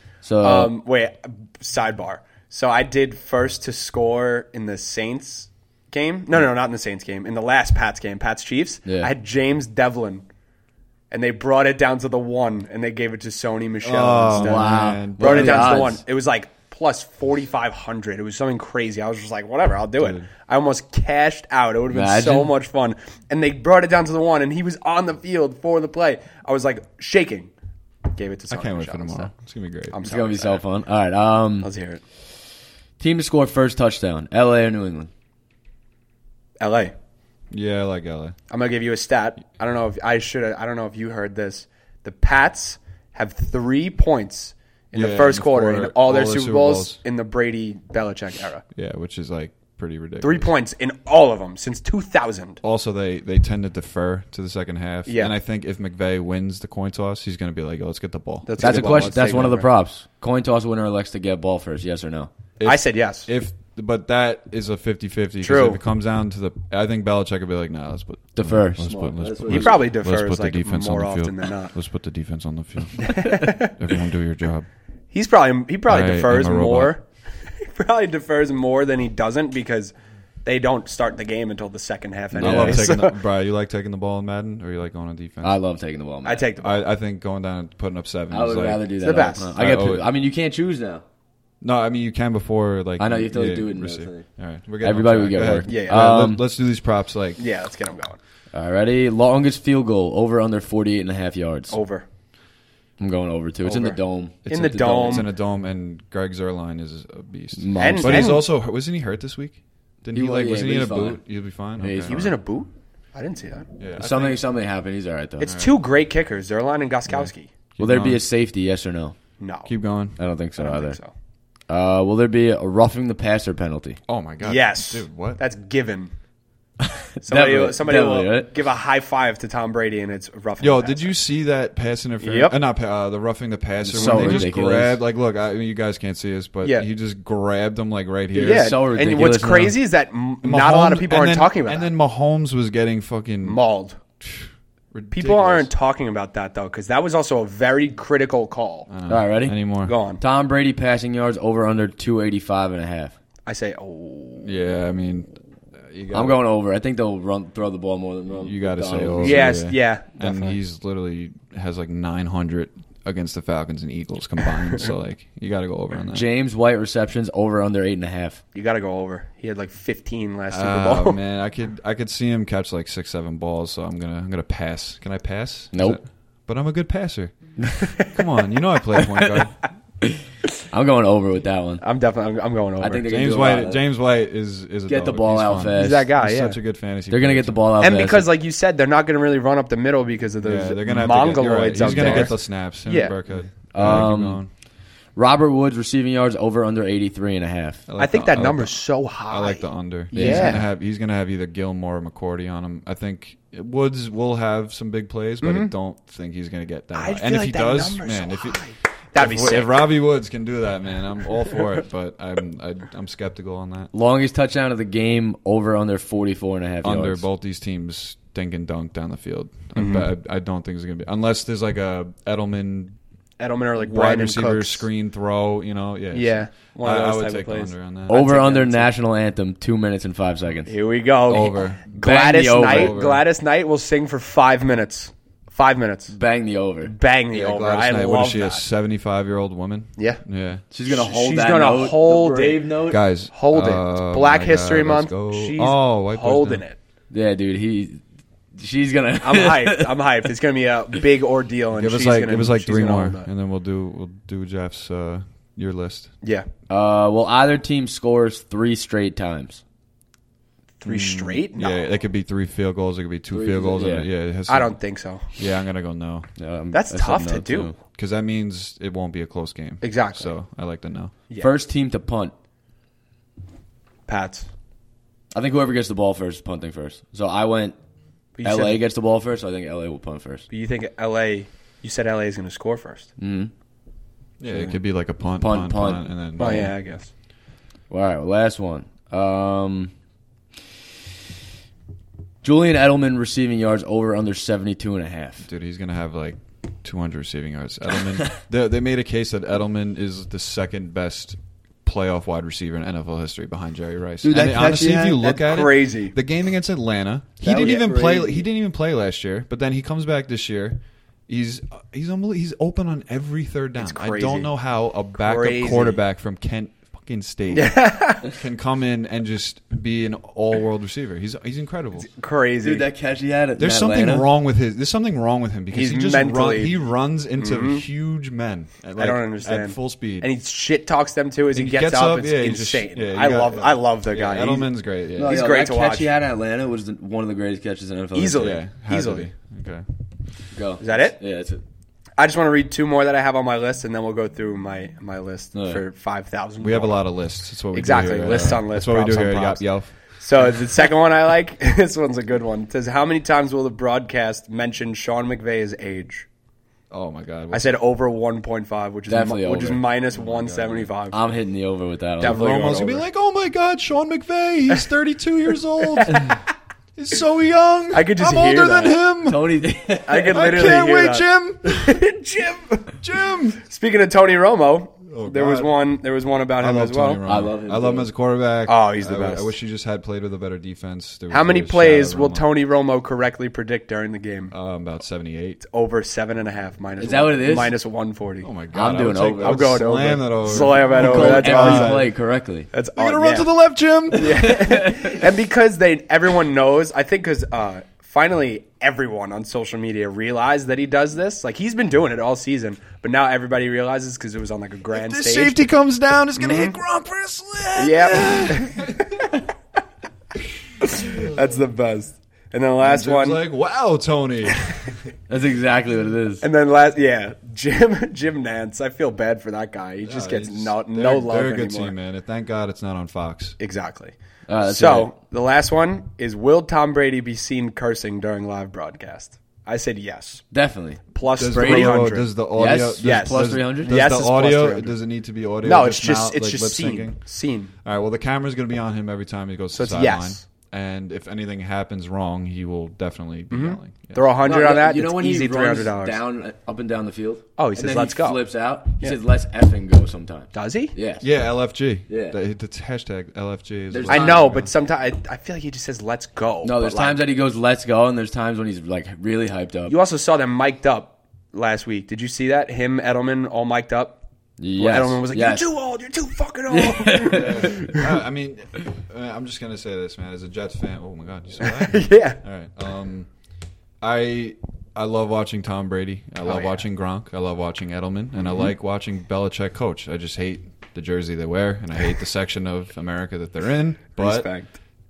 So oh, Um, wait. Sidebar. So I did first to score in the Saints game. No, no, not in the Saints game. In the last Pats game, Pats Chiefs. Yeah. I had James Devlin, and they brought it down to the one, and they gave it to Sony Michelle Oh, instead. wow. man. What Brought are it the down to the one. odds? It was like plus 4,500. It was something crazy. I was just like, whatever, I'll do it. I almost cashed out. It would have been so Imagine. much fun. And they brought it down to the one, and he was on the field for the play. I was like, shaking. Gave it to I Sony can't wait Michel for tomorrow. instead. It's gonna be great. I'm it's so gonna be Oh, excited. so fun. All right. Um, Let's hear it. team to score first touchdown. L.A. or New England. LA. yeah, I like LA. I'm gonna give you a stat. I don't know if I should. I don't know if you heard this. The Pats have three points in Yeah, the first in the quarter, in quarter, all, their Super, Bowls, in the Brady Belichick era. Yeah, which is like pretty ridiculous. Three points in all of them since 2000. Also, they they tend to defer to the second half. Yeah. and I think if McVay wins the coin toss, he's gonna be like, "Yo, let's get the ball." That's a good one. question. Let's That's take one of that, the props. Coin toss winner elects to get ball first. Yes or no? right? I said yes. if but that is a 50-50. 'cause True. If it comes down to the, I think Belichick would be like, "Nah, let's put Defer. Let's put, let's, That's put- what He Let's- probably let's defers put the like defense more on the often field. than not. Let's put the defense on the field. Everyone, do your job. He's probably he probably I am defers a robot. more. he probably defers more than he doesn't because they don't start the game until the second half. I Anyway, love so- taking the, Brian, you like taking the ball in Madden or you like going on defense? I love taking the ball. Man. I take the ball. I, I think going down and putting up seven. Uh, I is would like- rather do that. the all best. time. I get. I owe it. I mean, you can't choose now. No, I mean you can before like I know, you have to, like, do it in receive. the thing. All right, we're getting Everybody on would track. get Go work. ahead. Yeah, yeah. All right, Um, let, us do these props like yeah, let's get them going. Alrighty, longest field goal over under 48 and a half yards. Over. I'm going over too. It's in the Oh. Over. dome. in the a dome. It's in a dome, and Greg Zerline is a beast. Monster. But he's And- also wasn't he hurt this week? Didn't he, He was, like yeah, wasn't he in but a he's fine. boot? He'll be fine. Yeah, he's- He was in a boot. I didn't see that. Yeah, I something think- something happened. He's all right though. It's two great kickers, Zerline and Goskowski. will there be going. a safety? Yes or no? No, keep going. I don't think so I don't either. think so. Uh, will there be a roughing the passer penalty? Oh my god. Yes, dude, what? That's given. Somebody, Definitely, somebody definitely, will right? give a high five to Tom Brady, and it's rough. Yo, did you see that pass interference? Yep. Uh, not pa- uh, the roughing the passer So when they just ridiculous. grabbed. Like, look, I, I mean, you guys can't see us, but Yeah. he just grabbed him like right here. Yeah, so and ridiculous what's now. crazy is that m- not a lot of Mahomes- people and aren't then- talking about And that. then Mahomes was getting fucking mauled. ridiculous. People aren't talking about that though, because that was also a very critical call. Uh. all right, ready? anymore. Go on. Tom Brady passing yards over under 285 and a half. I say, oh, Yeah, I mean, you got I'm going over. I think they'll run throw the ball more than run. You got to say Donald. over. Yes, yeah, and definitely. he's literally has like 900 against the Falcons and Eagles combined. so like, you got to go over on that. James White receptions over under eight and a half. you got to go over. He had like 15 last Super Oh Bowl. man, I could I could see him catch like six seven balls. So I'm gonna I'm gonna pass. Can I pass? Is Nope. that- but I'm a good passer. Come on, you know I play point guard. I'm going over with that one. I'm definitely. I'm, I'm going over. I think they're gonna James do a lot of White. that. James White is is a Get the dog. ball He's out fun. fast. he's that guy. He's Yeah. such a good fantasy. They're gonna player, get the too. ball out. and fast. because, like you said, they're not going to really run up the middle because of those Yeah, they're gonna have to get, mongoloids you're right. out He's gonna there. get those snaps. Him Yeah. yeah. Um, Robert Woods receiving yards over under 83 and a half. I think that number's so high. I like the under. Yeah. He's gonna have he's gonna have either Gilmore or McCourty on him. I think Woods will have some big plays, but I don't think he's gonna get that. Mm-hmm. I high. feel And if like he that does, number's man, if he, high. That'd be if, sick. if Robbie Woods can do that, man, I'm all for it. But I'm I, I'm skeptical on that. Longest touchdown of the game over under 44 and a half Under yards. both these teams, dink and dunk down the field. I- Mm-hmm. I, I don't think it's gonna be unless there's like a Edelman Edelman or like wide Brandon receiver Cooks. screen throw. You know, yeah, Yeah, one of I, I those would type of take the plays. under on that. over I'd take under that, too. national anthem, two minutes and five seconds. Here we go. Over. Gladys Bang the over. Knight. Over. Gladys Knight will sing for five minutes. Five minutes. Bang the over. Bang the Yeah, over. Gladys I Knight, love what is she? A that. seventy-five-year-old woman? Yeah. Yeah. She's gonna hold She's that gonna note, the hold brave it. note. Guys, Hold it. uh, It's Black my History God, Month. let's go. She's oh, White Boys holding down. it. Yeah, dude, he she's gonna I'm hyped. I'm hyped. It's gonna be a big ordeal, and Give us she's like gonna, give us like she's three gonna more, hold that. and then we'll do we'll do Jeff's uh, your list. Yeah, Uh, well, either team scores three straight times. three straight. No, Hmm. Yeah, it could be three field goals. It could be two Three field field- goals. Yeah, yeah. yeah, it has I some- don't think so. Yeah, I'm gonna go no Um, That's I said tough no, to do. too. because that means it won't be a close game. Exactly. So I like the no. Yeah. First team to punt. Pats. I think whoever gets the ball first is punting first. So I went. But you LA said- gets the ball first. So I think LA will punt first. but you think LA? You said LA is gonna score first. Yeah, it could be like a punt, Punt, punt, punt. punt, and then Oh yeah, I guess. All right, well, last one. Um, Julian Edelman receiving yards over under 72 and a half. Dude, he's gonna have like 200 receiving yards. Edelman. they, they made a case that Edelman is the second best playoff wide receiver in NFL history behind Jerry Rice. Dude, that and catch honestly, he if had- you look that's at crazy. it, the game against Atlanta, he That didn't was even play. crazy. He didn't even play last year, but then he comes back this year. He's he's unbelievable. he's open on every third down. I crazy. don't know how a backup Crazy. quarterback from Kent fucking state can come in and just be an all-world receiver. He's he's incredible. Crazy. Dude, that catch he had at There's in something Atlanta. wrong with his. There's something wrong with him because He's he just mentally- Mm-hmm. run, he runs into huge men. At, I like, don't understand. At full speed, and he shit talks them too as he, And gets, up. It's yeah, he just- insane. yeah, you I got- love. I love the yeah, guy. He's- Edelman's great. Yeah, No, He's yo, great Oh, that to catch watch. he had in Atlanta was the, one of the greatest catches in NFL history. Easily. yeah, had to Easily. be. Okay, Go. Is that it? Yeah, that's it. I just want to read two more that I have on my list, and then we'll go through my my list All right. for five thousand. we have a lot of lists. That's what we Exactly. Do here. Lists Uh, on lists, That's what we props do on here. props. Yelp, So the second one I like. this one's a good one. It says, "How many times will the broadcast mention Sean McVay's age?" Oh my god. I said over one point five, which is Definitely mi- which is over. Oh minus one seventy five. Uh, I'm hitting the over with that. Definitely. One. Romo's gonna be over. like, "Oh my god, Sean McVay. He's 32 years old. He's so young. I could just I'm hear older that. than him. Tony. I could I literally can't hear wait, that. Jim. Jim. Jim. Speaking of Tony Romo, Oh, There was God. one. There was one about I him love as well. Tony Romo. I love him I love him too. as a quarterback. Oh, he's the I- best. I wish he just had played with a better defense. There was How many always a shot at plays will Romo. Tony Romo correctly predict during the game? Um, about seventy-eight. Over seven and a half. Minus Is that what it is? Minus one forty. Oh my God! I doing would take- over. I would I'm going slam over. that over. Slam that over. Called That's every awesome. play correctly. That's You're gonna aw- run yeah. to the left, Jim. and because they everyone knows, I think because uh, finally everyone on social media realized that he does this. Like he's been doing it all season, but now everybody realizes because it was on like a grand This stage. safety comes down. It's gonna hit Gronk for a slam. Yep. That's the best. And then last Jim's one. like, wow, Tony. That's exactly what it is. and then last, yeah, Jim Jim Nance. I feel bad for that guy. He just gets no no Uh, They're- love They're a good anymore. team, man. And Thank God it's not on Fox. Exactly. Uh, that's so right. the last one is: Will Tom Brady be seen cursing during live broadcast? I said yes. Definitely. Plus Does three the, audio- hundred. does the audio? Yes. does- Yes. Plus does- 300? Does Yes is the plus audio? 300. Does it need to be audio? no, it's just mouth- it's like just lip-syncing? seen seen. All right. Well, the camera's going to be on him every time he goes to it's the sideline. yes. And if anything happens wrong, he will definitely be yelling. Yeah. Mm-hmm. Throw a hundred No, on that. You know it's when easy he three runs hundred dollars. down, uh, up and down the field. Oh, he and says, then "Let's go." Flips out. He says, "Let's effing go." Sometimes. Does he? Yeah. Yeah, LFG. Yeah. That- that's hashtag LFG. Is There's- I Time know, to go. but sometimes I, I feel like he just says "Let's go." No, there's but, like, times that he goes, "Let's go," and there's times when he's like really hyped up. You also saw them mic'd up last week. Did you see that? Him, Edelman, all mic'd up. Yes. Edelman was like, Yes. "You're too old. You're too fucking old." I I mean, uh, I'm just gonna say this, man. As a Jets fan, oh my god, you saw that? yeah. All right. Um, I I love watching Tom Brady. I love Oh, yeah. Mm-hmm. watching Gronk. I love watching Edelman, and I like watching Belichick coach. I just hate the jersey they wear, and I hate the section of America that they're in. But Respect.